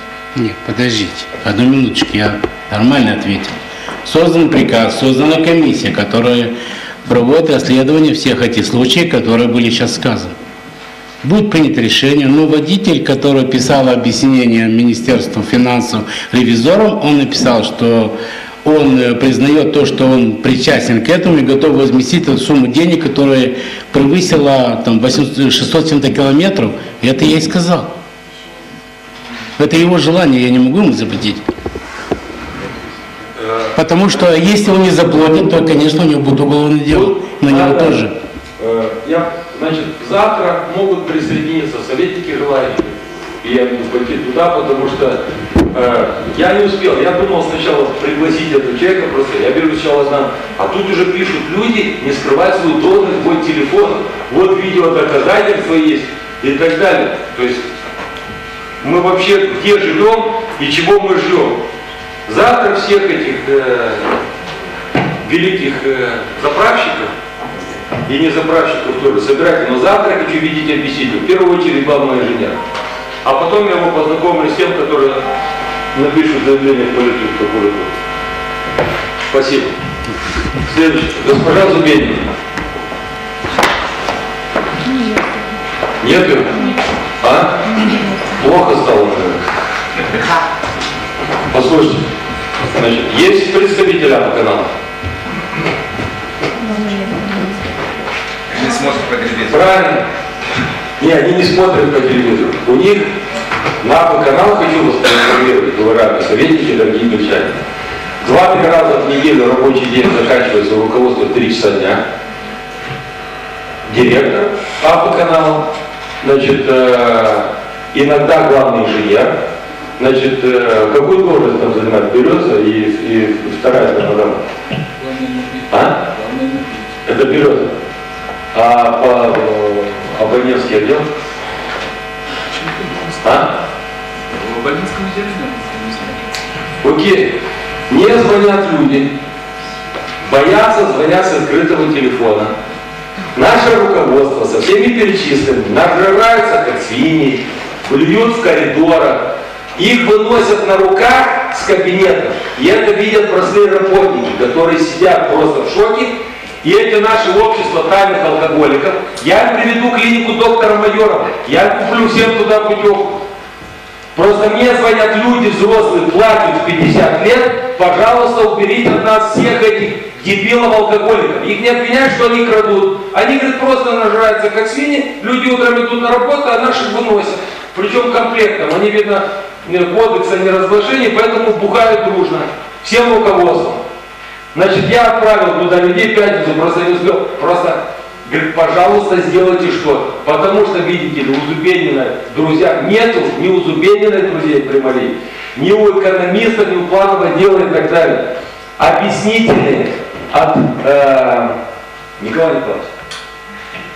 Нет, подождите, одну минуточку, я нормально ответил. Создан приказ, создана комиссия, которая проводит расследование всех этих случаев, которые были сейчас сказаны. Будет принято решение, но водитель, который писал объяснение Министерству финансов ревизорам, он написал, что он э, признает то, что он причастен к этому и готов возместить эту сумму денег, которая превысила там, 800, 600 километров. И это я и сказал. Это его желание, я не могу ему запретить. Потому что если он не заплатит, то, конечно, у него будет уголовное дело. На него тоже. Э, я, значит, завтра могут присоединиться советники желающие и я буду пойти туда, потому что э, я не успел. Я думал сначала пригласить этого человека просто. Я беру сначала знам. А тут уже пишут люди, не скрывать свою должность, вот телефон, вот видео доказательства есть и так далее. То есть мы вообще где живем и чего мы ждем. Завтра всех этих э, великих э, заправщиков и не заправщиков тоже собирайте, но завтра хочу видеть объяснителя. В первую очередь главного инженера. А потом я его познакомлю с тем, которые напишут заявление в полицию прокуратуру. Спасибо. Следующий. Госпожа Зубенина. Нет ее? А? Плохо стало, наверное. Послушайте. Значит, есть представители канала? Не смотрят по телевизору. Правильно. Не, они не смотрят по телевизору. У них на канал хочу вас проинформировать, уважаемые советники, дорогие мельчане. Два-три раза в неделю рабочий день заканчивается у руководства в 3 часа дня. Директор автоканала, значит, э, иногда главный инженер, значит, э, какую должность там занимает Береза и, и вторая там А? Это Береза. А по Абонентский отдел? А? В абонентском отделе Окей. Не звонят люди, боятся звонят с открытого телефона. Наше руководство со всеми перечисленными нажираются, как свиньи, плюют в коридорах, их выносят на руках с кабинета. И это видят простые работники, которые сидят просто в шоке и эти наши общества тайных алкоголиков, я им приведу клинику доктора Майорова, я куплю всем туда путевку. Просто мне звонят люди взрослые, платят в 50 лет, пожалуйста, уберите от нас всех этих дебилов алкоголиков. Их не обвиняют, что они крадут. Они, говорят, просто нажираются как свиньи, люди утром идут на работу, а наших выносят. Причем комплектом. Они, видно, кодекса неразглашения, поэтому бухают дружно. Всем руководством. Значит, я отправил туда людей пятницу, просто не успел. Просто говорит, пожалуйста, сделайте что. Потому что, видите ли, у Зубенина друзья нету, ни у Зубенина друзей при ни у экономиста, ни у планового дела и так далее. Объяснительные от э, Николая Николаевича.